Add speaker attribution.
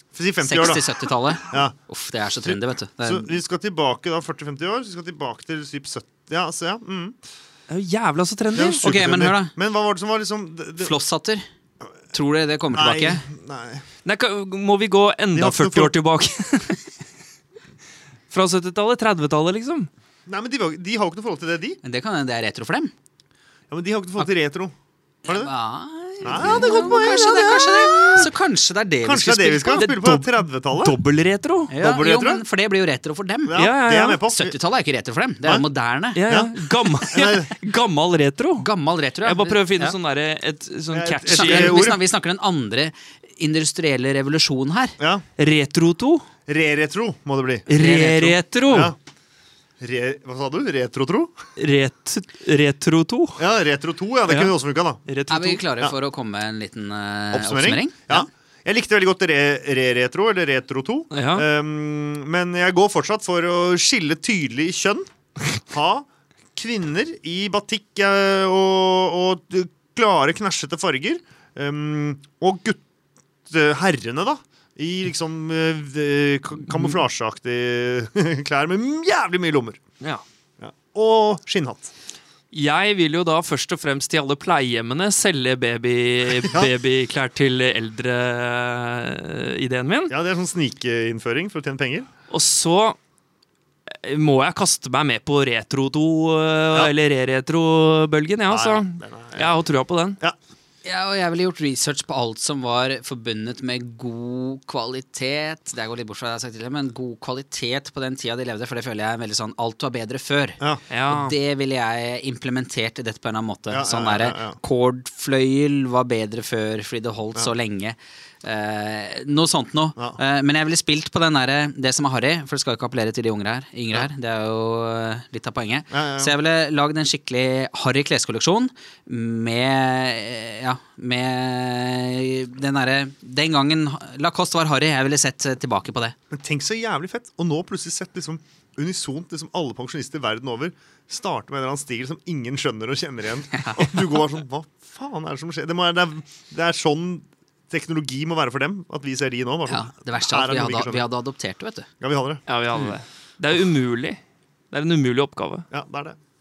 Speaker 1: Si 50 år, da.
Speaker 2: 60-70-tallet.
Speaker 1: Ja.
Speaker 2: Uff, det er så trendy, vet du. Det
Speaker 1: Så
Speaker 2: er,
Speaker 1: vi skal tilbake da 40-50 år, så vi skal tilbake til typ 70 Ja, så ja. Mm.
Speaker 3: Det er jo jævla så trendy!
Speaker 1: Det er jo
Speaker 2: Ok, men
Speaker 1: supertrendy.
Speaker 2: hør da.
Speaker 1: Men hva var det som var liksom det, det,
Speaker 2: flosshatter. Tror dere det kommer
Speaker 1: Nei,
Speaker 2: tilbake?
Speaker 1: nei.
Speaker 3: Nei, ka- må vi gå
Speaker 1: De
Speaker 3: enda
Speaker 1: har ikke noe
Speaker 3: 40 år tilbake? Fra 70-tallet? 30-tallet, liksom?
Speaker 1: nei, men de, var- de har jo ikke noe forhold til det, de.
Speaker 2: Men det kan hende det er retro for dem.
Speaker 1: Ja, men De har ikke noe forhold til retro. Har de det?
Speaker 2: Nei,
Speaker 1: Nei,
Speaker 2: det er godt poeng, Ah, kanskje, det, kanskje det. Så kanskje det er det
Speaker 1: Kanskje det er det vi
Speaker 2: vi
Speaker 1: skal
Speaker 2: skulle spille på?
Speaker 1: spille på
Speaker 3: dob-
Speaker 1: 30-tallet?
Speaker 3: Dobbelretro?
Speaker 2: Ja,
Speaker 1: Dobbel
Speaker 2: jo,
Speaker 1: retro?
Speaker 2: men for det blir jo retro for dem.
Speaker 1: Ja,
Speaker 3: Ja, ja,
Speaker 1: det er
Speaker 3: ja.
Speaker 1: jeg med på.
Speaker 2: 70-tallet er ikke retro for dem. Det er jo moderne.
Speaker 3: Ja, ja. Gammal,
Speaker 1: Nei.
Speaker 3: gammal retro?
Speaker 2: Gammel retro. ja.
Speaker 3: Jeg bare prøver å
Speaker 2: Ja.
Speaker 3: finne sånn derre et sånn
Speaker 1: Ja, et-
Speaker 2: Vi
Speaker 3: catchy
Speaker 2: snakker,
Speaker 1: Eh,
Speaker 2: vi,
Speaker 1: ord.
Speaker 2: snakker, vi snakker den andre industrielle revolusjonen her.
Speaker 1: Ja.
Speaker 3: Retro-to?
Speaker 1: Re-retro må det bli.
Speaker 3: Re-retro?
Speaker 1: Ja. Re, hva sa du? Retro-tro?
Speaker 3: Ret, Retro-to?
Speaker 1: Ja, Retro 2. ja, Det kunne
Speaker 3: Ja.
Speaker 1: vi også funka, da.
Speaker 2: Er vi
Speaker 3: Retro-to?
Speaker 2: klare
Speaker 1: Ja.
Speaker 2: for å komme med en liten eh,
Speaker 1: Oppsummering.
Speaker 2: oppsummering?
Speaker 1: Ja. Jeg likte veldig godt re- re-retro, eller retro 2.
Speaker 3: Ja.
Speaker 1: Um, men jeg går fortsatt for å skille tydelig kjønn. Ha kvinner i batikk eh, og, og klare, knæsjete farger. Um, og gutteherrene, da. I liksom eh, v- ka- kamuflasjeaktige klær med jævlig mye lommer.
Speaker 3: Ja.
Speaker 1: Ja. Og skinnhatt.
Speaker 3: Jeg vil jo da først og fremst til alle pleiehjemmene selge baby, babyklær til eldre-ideen min.
Speaker 1: Ja, Det er sånn snikinnføring for å tjene penger.
Speaker 3: Og så eh, må jeg kaste meg med på retro-to, eh,
Speaker 1: Ja.
Speaker 3: eller re-retro-bølgen, jeg, ja, altså.
Speaker 1: Ja, den er-
Speaker 3: Jeg har trua på den.
Speaker 2: Ja, og jeg ville gjort research på alt som var forbundet med god kvalitet. Det går litt bort fra det jeg har sagt tidligere, men god kvalitet på den tida de levde, for det føler jeg er veldig sånn alt var bedre før.
Speaker 1: ja.
Speaker 3: Ja.
Speaker 2: Og det ville jeg implementert i dette på en eller annen måte.
Speaker 1: Ja, ja,
Speaker 2: sånn
Speaker 1: ja,
Speaker 2: derre
Speaker 1: ja, ja.
Speaker 2: Kordfløyel var bedre før fordi det holdt så lenge. Eh, noe sånt noe.
Speaker 1: Ja.
Speaker 2: Eh, men jeg ville spilt på den derre det som er harry, for det skal jo ikke appellere til de yngre her. Yngre her. Det er jo eh, litt av poenget.
Speaker 1: Ja, ja, ja.
Speaker 2: Så jeg ville lagd en skikkelig harry kleskolleksjon med eh, Ja, med den derre Den gangen Lacoste var harry, jeg ville sett eh, tilbake på det.
Speaker 1: Men tenk så jævlig fett. Og nå plutselig sett liksom unisont liksom alle pensjonister verden over starte med en eller annen stil som ingen skjønner og kjenner igjen. Og du går bare sånn Hva faen er det som skjer? Det, må, være- det, er, det er sånn teknologi må være for dem. At vi ser de nå. Bare
Speaker 2: Ja,
Speaker 1: sånn,
Speaker 2: det verste er
Speaker 1: her
Speaker 2: at vi
Speaker 1: noe
Speaker 2: hadde,
Speaker 1: ikke
Speaker 2: vi
Speaker 1: skjønner.
Speaker 2: hadde adoptert det, vet du.
Speaker 1: Ja, vi hadde det.
Speaker 3: ja, vi
Speaker 2: Mm.
Speaker 3: hadde det. Det er jo umulig. Det er en umulig oppgave.
Speaker 1: Ja, det er det.